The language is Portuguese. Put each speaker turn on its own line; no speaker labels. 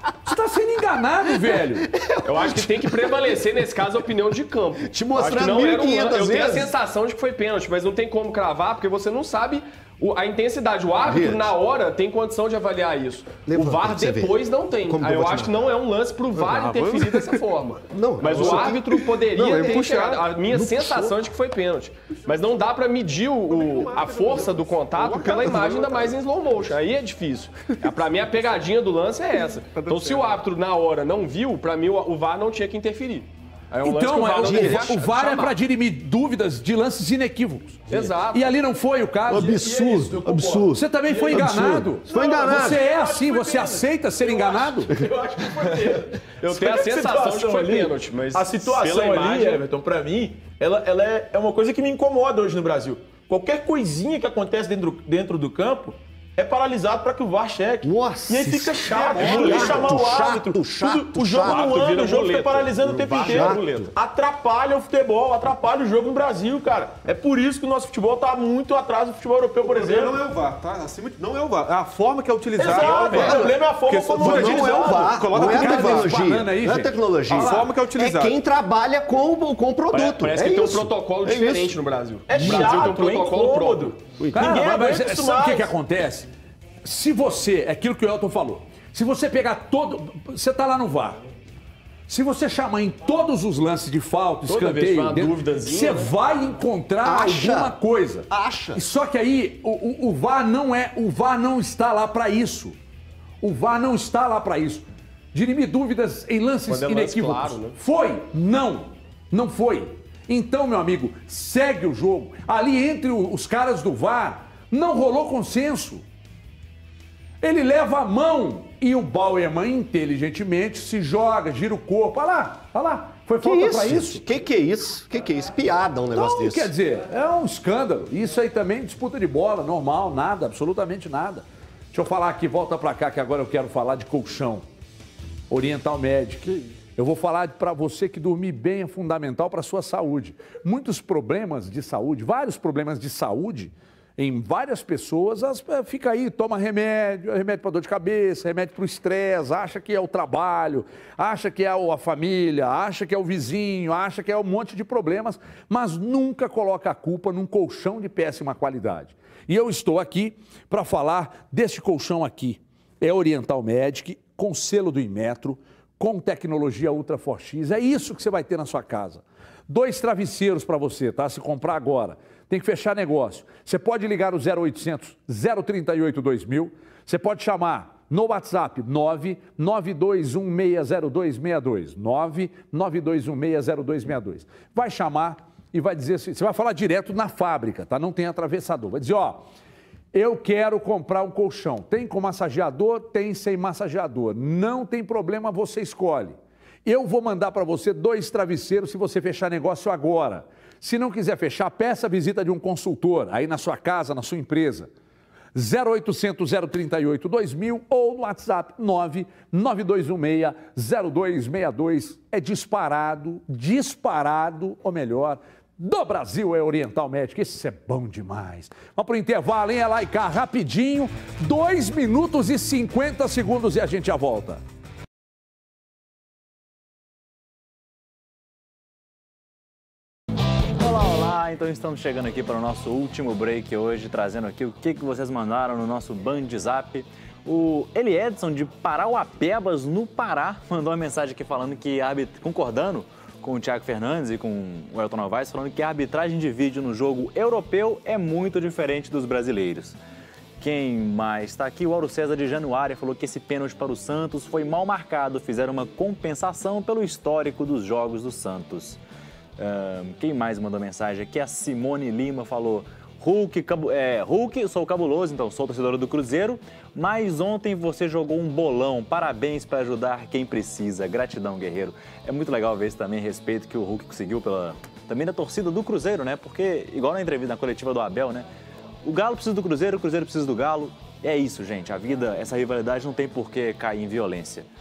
Você tá sendo enganado, velho.
Eu acho que tem que prevalecer, nesse caso, a opinião de campo.
Te
não era um
1.500
lance. Eu tenho a
vezes.
sensação de que foi pênalti, mas não tem como cravar, porque você não sabe o- a intensidade. O árbitro, na hora, tem condição de avaliar isso.
Levanta
o VAR depois não tem.
Como
Aí
eu
eu acho que não é um lance pro VAR
Ah,
interferir
vamos-
dessa forma.
Não,
mas o árbitro poderia
Não, é
ter
puxar.
chegado. A minha
Não
sensação
puxou.
é de que foi pênalti. Mas não dá pra medir o- o- a força do contato pela imagem, ainda mais em slow motion. Aí é difícil. É, Pra mim, a pegadinha do lance é essa. Então, se o árbitro, na hora, não viu, pra mim, o o VAR não tinha que interferir. É um lance que
Então,
o
é, o, o VAR é pra dirimir dúvidas de lances inequívocos.
Exato.
E ali não foi o caso.
Absurdo, absurdo.
Você também foi enganado.
Foi enganado.
Você é assim, você aceita ser enganado?
Eu acho que foi pênalti.
Eu tenho a sensação de que foi pênalti, mas
A situação
pela
ali,
imagem-
Everton, pra mim, ela, ela é, é uma coisa que me incomoda hoje no Brasil. Qualquer coisinha que acontece dentro, dentro do campo é paralisado para que o VAR cheque.
Nossa,
e aí fica chato,
chato, chato,
chamar o
chato,
árbitro.
chato,
Tudo- o jogo
chato.
não anda, o jogo fica paralisando o tempo inteiro.
boleta.
Atrapalha o futebol, atrapalha o jogo no Brasil, cara. É por isso que o nosso futebol tá muito atrás do futebol europeu, por
O
exemplo.
não é o VAR, tá? Acima de, não é o VAR. É a forma que é utilizada.
Exato,
é o VAR.
o problema é a forma
Porque
como
muita
é
gente
Não é o VAR,
coloca
não é a tecnologia.
aí,
não é a tecnologia.
A forma que é
É
utilizada.
quem trabalha com, o- com o produto.
Parece
é
que tem um
isso.
protocolo
É
diferente
isso.
no Brasil.
É
o Brasil tem um
chato, é
protocolo próprio.
Cara,
Ninguém
mas, mas
isso
sabe o que, que acontece? Se você, é aquilo que o Elton falou, se você pegar todo. Você tá lá no VAR. Se você chamar em todos os lances de falta, escanteio, dentro, você
né?
vai encontrar
Acha.
alguma coisa.
Acha.
Só que aí o, o- o VAR não é, o VAR não está lá para isso. O VAR não está lá para isso. Dirimir dúvidas em lances
é
inequívocos.
claro, né?
Foi? Não. Não foi. Então, meu amigo, segue o jogo. Ali entre os caras do VAR, não rolou consenso. Ele leva a mão e o Bauerman inteligentemente se joga, gira o corpo. Olha lá, olha lá. Foi falta
isso?
pra isso?
Que que é isso? Que que é isso? Piada um negócio
Então,
desse.
quer dizer, é um escândalo. Isso aí também, disputa de bola, normal, nada, absolutamente nada. Deixa eu falar aqui, volta pra cá, que agora eu quero falar de colchão. Oriental Medic. Eu vou falar para você que dormir bem é fundamental para a sua saúde. Muitos problemas de saúde, vários problemas de saúde em várias pessoas, as- eh, fica aí, toma remédio, remédio para dor de cabeça, remédio para o estresse, acha que é o trabalho, acha que é a família, acha que é o vizinho, acha que é um monte de problemas, mas nunca coloca a culpa num colchão de péssima qualidade. E eu estou aqui para falar deste colchão aqui. É Oriental Medic, com selo do Inmetro, com tecnologia Ultra For X. É isso que você vai ter na sua casa. Dois travesseiros para você, tá? Se comprar agora. Tem que fechar negócio. Você pode ligar o 0800 038 2000. Você pode chamar no WhatsApp 992160262. 992160262. Vai chamar e vai dizer assim, você vai falar direto na fábrica, tá? Não tem atravessador. Vai dizer, ó, eu quero comprar um colchão. Tem com massageador? Tem sem massageador. Não tem problema, você escolhe. Eu vou mandar para você dois travesseiros se você fechar negócio agora. Se não quiser fechar, peça a visita de um consultor aí na sua casa, na sua empresa. 0800 038 2000 ou no WhatsApp 99216 0262. É disparado, disparado, ou melhor, do Brasil é Oriental Médico. Isso é bom demais. Vamos para o intervalo, hein? É lá e cá, rapidinho. 2 minutos e 50 segundos e a gente já volta.
Olá, olá! Então estamos chegando aqui para o nosso último break hoje, trazendo aqui o que, que vocês mandaram no nosso Band Zap. O Eli Edson de Parauapebas, no Pará, mandou uma mensagem aqui falando que, concordando com o Thiago Fernandes e com o Elton Novaes, falando que a arbitragem de vídeo no jogo europeu é muito diferente dos brasileiros. Quem mais está aqui? O Auro César de Januário falou que esse pênalti para o Santos foi mal marcado, fizeram uma compensação pelo histórico dos jogos do Santos. Quem mais mandou mensagem aqui? A Simone Lima falou: Hulk, é, Hulk, sou cabuloso, então sou torcedora do Cruzeiro, mas ontem você jogou um bolão. Parabéns para ajudar quem precisa. Gratidão, guerreiro. É muito legal ver esse também respeito que o Hulk conseguiu pela também da torcida do Cruzeiro, né? Porque igual na entrevista na coletiva do Abel, né? O Galo precisa do Cruzeiro, o Cruzeiro precisa do Galo. É isso, gente. A vida, essa rivalidade não tem por que cair em violência.